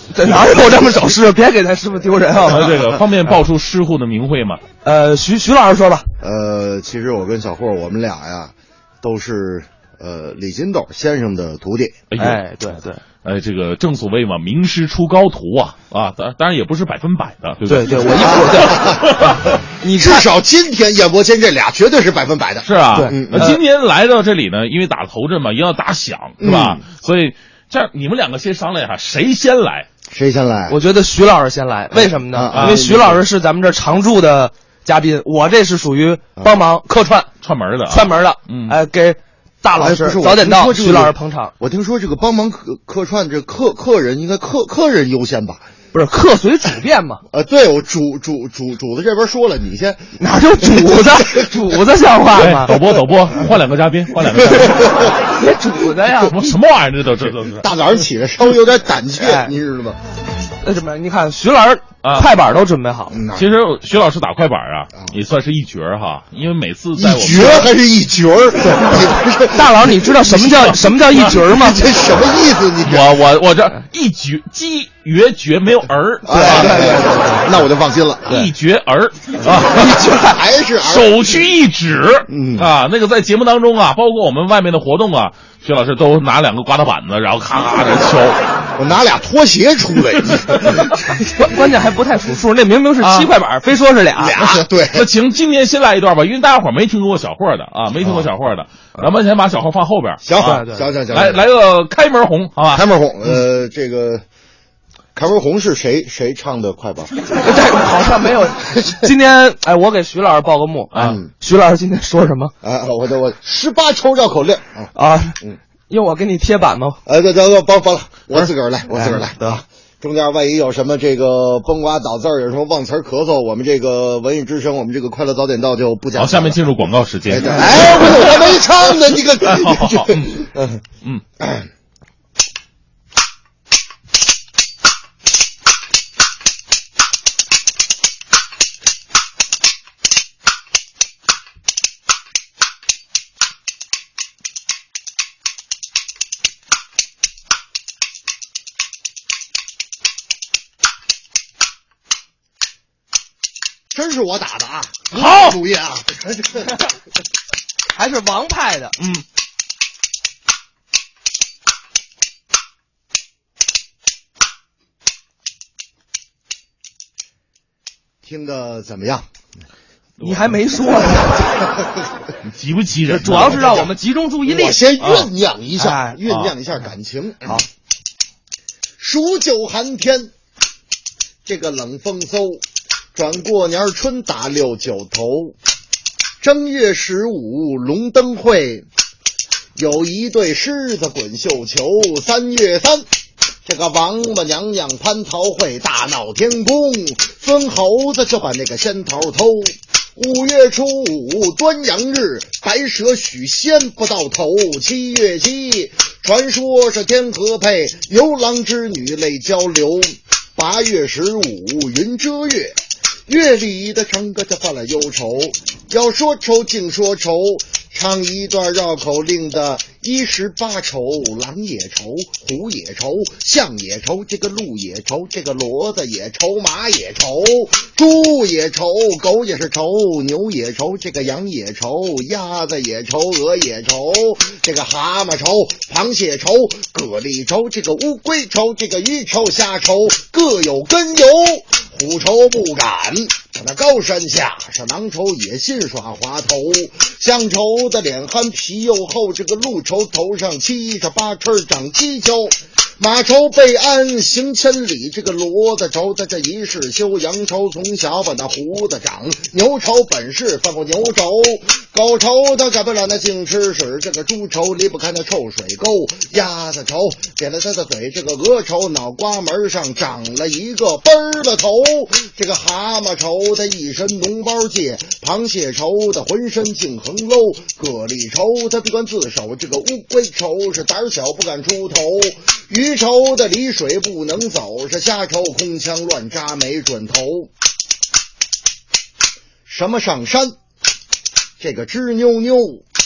在哪有这么找师傅？别给咱师傅丢人呃，啊！这个方便报出师傅的名讳吗？呃，徐徐老师说吧。呃，其实我跟小霍，我们俩呀，都是呃李金斗先生的徒弟。哎对对哎，这个正所谓嘛，名师出高徒啊啊，当当然也不是百分百的，对不对对，我一我对，你至少今天演播间这俩绝对是百分百的。是啊，对嗯那今天来到这里呢，因为打头阵嘛，一定要打响，是吧？嗯所以这样你们两个先商量一下，谁先来？谁先来？我觉得徐老师先来，为什么呢？啊因为徐老师是咱们这儿常驻的嘉宾，我这是属于帮忙客串串门的啊，串门的，嗯哎，给大老师早点到，徐老师捧场，我听说这个帮忙客客串这客客人应该客客人优先吧？不是客随主便嘛？呃，对我主主主主子这边说了，你先。哪就主子 主子像话哎吗？导播导播，换两个嘉宾，换两个嘉宾，别主子呀什！么什么玩意儿？这都这都是大早上起来稍微有点胆怯哎，你知道吗？那什么？你看徐老师啊。快板都准备好，嗯。其实徐老师打快板啊，也算是一绝哈，因为每次在我一们角儿还是一绝儿？你不是大佬，你知道什么叫 什么叫一角儿吗？这什么意思？你我我我这一绝鸡绝绝没有儿，哎，对对对对，那我就放心了。一绝儿啊，一绝还是儿。首屈一指，嗯。啊，那个在节目当中啊，包括我们外面的活动啊，徐老师都拿两个刮大板子，然后咔咔的敲，我拿俩拖鞋出来，关关键还不太数数，那明明是七块板，非说是俩。俩 对。那请今天先来一段吧，因为大家伙儿没听说过小霍的啊，没听过小霍的，咱们先把小霍放后边，行啊行行行，来来个开门红，好吧？开门红，呃，这个开门红是谁谁唱的快板？这好像没有。今天哎，我给徐老师报个幕啊嗯徐老师今天说什么啊，我的我十八抽绕口令啊，啊？嗯，用我给你贴板吗？呃，这这帮帮了，我自个儿来，我自个儿来哎得啊。中间万一有什么这个崩瓜倒字儿，有什么忘词儿咳嗽，我们这个文艺之声，我们这个快乐早点到就不讲了。好，下面进入广告时间。哎，我还没唱呢，你个，好好好 嗯。嗯，真是我打的啊！好主意啊！还是王派的？嗯，听的怎么样？你还没说呢，你急不急人？主要是让我们集中注意力。我先酝酿一下，哎酝酿一下感情。好，数九寒天，这个冷风嗖，转过年春打六九头。正月十五龙灯会，有一对狮子滚绣球。三月三，这个王母娘娘蟠桃会，大闹天宫，孙猴子就把那个仙桃偷。五月初五端阳日，白蛇许仙不到头。七月七，传说是天河配，牛郎织女泪交流。八月十五云遮月，月里的长歌就犯了忧愁。要说愁尽说愁，唱一段绕口令的一十八愁：狼也愁，虎也愁，象也愁，这个鹿也愁，这个骡子也愁，马也愁，猪也愁，狗也是愁，牛也愁，这个羊也愁，鸭子也愁，鹅也愁，这个蛤蟆愁，螃蟹愁，蛤蜊愁，这个乌龟愁，这个鱼愁，虾愁，各有根由。虎愁不敢在那高山下，是囊愁野心耍滑头，乡愁的脸憨皮又厚，这个路愁头上七十八尺长犄角。马愁备鞍行千里，这个骡子愁在这一世休；羊愁从小把那胡子长，牛愁本是放过牛轴，狗愁它改不了那净吃屎，这个猪愁离不开那臭水沟，鸭子愁扁了它的嘴，这个鹅愁脑瓜门上长了一个奔儿的头，这个蛤蟆愁它一身脓包界，螃蟹愁它浑身净横喽，蛤蜊愁它闭关自守，这个乌龟愁是胆小不敢出头，鱼愁的离水不能走，是瞎愁空腔乱扎没准头。什么上山？这个吱扭扭。